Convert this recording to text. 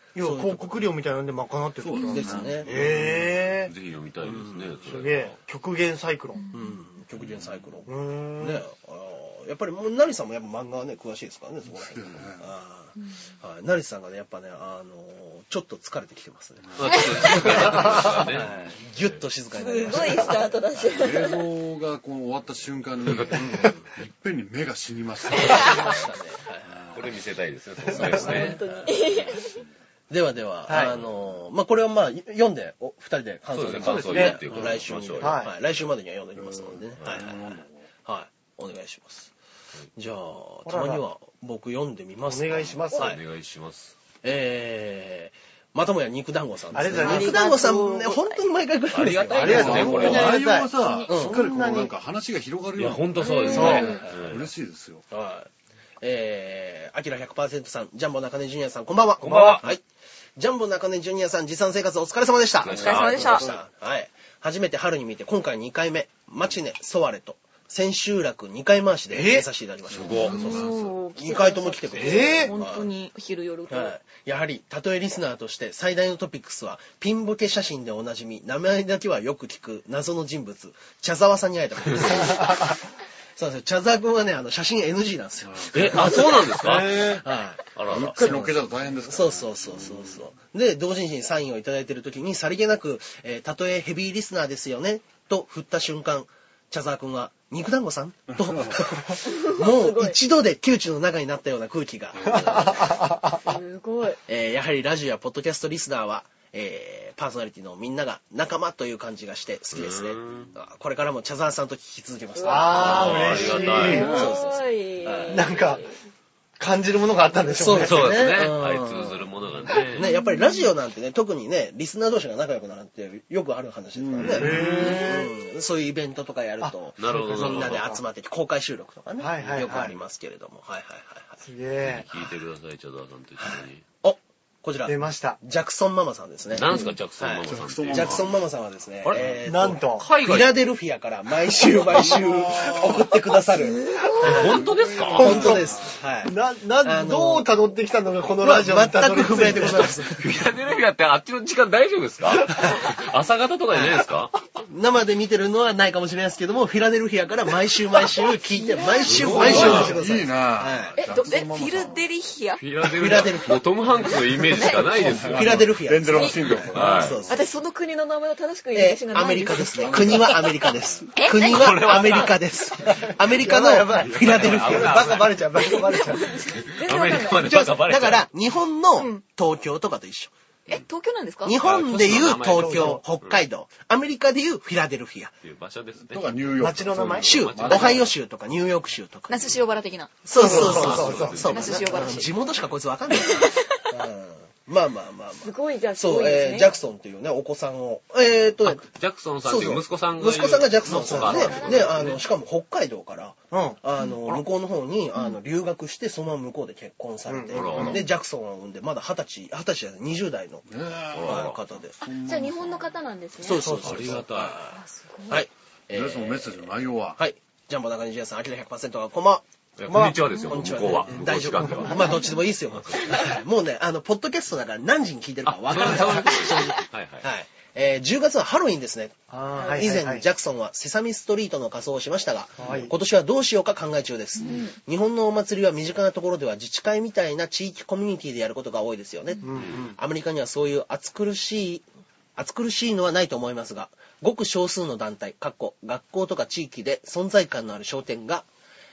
要は広告料みたいなんで賄ってるってことなんでですすね。へぜひ読みたいですね。ーそすげれえ。極限サイクロン。うん。極限サイクロン。うーんね、あーやっぱりもう成さんもやっぱ漫画はね詳しいですからねそこら辺あーはい成さんがねやっぱねあのーちょっと疲れてきてますねまあちょっと静かになってますからギュッと静かになりましたすごねいスタートだし。映像がこの終わった瞬間に、いっぺんに目が死にました。ましたねはいはいこれ見せたいですね。そうですね。ではでは、はいあのーまあ、これをまあ、読んで、お、二人で感想そうですね感感想想をを言言ううっってていいううこことでと来週まででには、はいはい。来週までには読んでおきますのでね。はいはいはい。はい。お願いします。じゃあ、たまには僕読んでみますかお願いしますはおい。願いします。えー、またもや肉団子さんです、ありがとうございます肉団子さんね、本当に毎回来るんですよ。ありがたいですねこれは内容がさ、うんしっかりこうなんか話が広がるいよや、うな。ほんとそうですそうね。嬉しいですよ。はい。えー、アキラ100%さん、ジャンボ中根ジュニアさん、こんばんは。。こんばんはいジャンボ中根ジュニアさん、持参生活お疲れ様でした。お疲れ様でしたはい。初めて春に見て、今回2回目、マチネ、ソワレと、千秋楽2回回しで見させていただきました。ごい2回とも来てくれて。えー本当に昼夜と、はい、やはり、たとえリスナーとして最大のトピックスは、ピンボケ写真でおなじみ、名前だけはよく聞く謎の人物、茶沢さんに会えたこと です。そうなんですよ。茶沢くんはね、あの、写真 NG なんですよ。え、あ、そうなんですかはい。あらあうっら。かり乗っけちゃうと大変ですから。そうそうそうそうそう。で、同人誌にサインをいただいてる時に、さりげなく、えーたとえヘビーリスナーですよね、と振った瞬間、茶沢くんは、肉団子さんと、もう一度で窮地の中になったような空気が。すごいえーやはりラジオやポッドキャストリスナーは、えーパーソナリティのみんなが仲間という感じがして好きですねうーん。あこれからも茶沢さんと聞き続けます。あー、嬉しありがたいい。そうそうすごいなんか、感じるものがあったんでしょうね。そうですね。うんはい、通ずるものがね。ね、やっぱりラジオなんてね、特にね、リスナー同士が仲良くなるってよくある話ですからね。うんそういうイベントとかやると、なるほど、みんななるでほ集まって公開収録とかね、はいはいはいよくありますけれども。はいはいはいはい。すげえど。。聞いてください、茶沢さんと一緒に。お、こちら、出ジました。ャクソンママさんですね。何ですか、ジャクソンママさんって。ジャクソンママさんはですね、あれえーとなんと、海フ外ィラデルフィアから毎週毎 週送ってくださる。本当ですか本当です。はい。な、な、あのどう辿ってきたのがこのラジオ全く不明でございます。フィラデルフィアってあっちの時間大丈夫ですか朝方とかじゃないですか生で見てるのはないかもしれないですけども、フィラデルフィアから毎週毎週聞いて、毎週毎週送ってください。いいなはえどえフィルデリヒアフィラデフィラデルフィアもうトム・ハンクスのイメージしかないですい。よフィ。ラデルフィア。デンゼルのシンドロはいそうそう。私その国の名前を正しく言ええてしまーアメリカですね。国はアメリカ ですえ。国はアメリカです。アメリカのフィラデルフィア。バカバレちゃう、バカバレちゃう。全ア然わかメリんカないまでじゃあバだカバレちゃかうら、日本のん東京とかと一緒。え東京なんですか日本でいう東京、あ都市の名前北海道、アメリカでいうフィラデルフィア。っていう場所ですね。とかニューヨーク。街の名前州、オハイオ州とかニューヨーク州とか。那須塩原的なそうそうそう。そうそううそう那須塩原市地元しかこいつわかん ない。うんまあまあまあすまあ。ごいじゃあすそごう、いですえねー、ジャクソンというね、お子さんを。えーっとね、ジャクソンさんそっうていそうう息子さんがいる。息子さんがジャクソンさんので子が、で、あの、しかも北海道から、うん。あの、向こうの方に、あの、留学して、そのまま向こうで結婚されてうんあらあ、らで、ジャクソンを産んで、まだ二十歳、二十歳じゃない、20代のねえはい方で。あじゃあ日本の方なんですねそうそうそう。ありがたいはあすい。ごいはい。え皆さんのメッーセージの内容は。はい。ジャンボ中西屋さん、アキラ100%はこんばんは。いやこんにちはですよ、こん向にちはこうは。大丈向こう時間で夫。はまあ、どっちでもいいですよ。 もうね、あの、ポッドキャストだから何時に聞いてるかわからない。そうはいういことですねはいはい。えー10月はハロウィンですね。あ以前、ジャククソンはセサミストリートの仮装をしましたが、はい今年はどうしようか考え中です、日本のお祭りは身近なところでは自治会みたいな地域コミュニティでやることが多いですよね。アメリカにはそういう暑苦しい、暑苦しいのはないと思いますが、ごく少数の団体、かっこ学校とか地域で存在感のある商店が、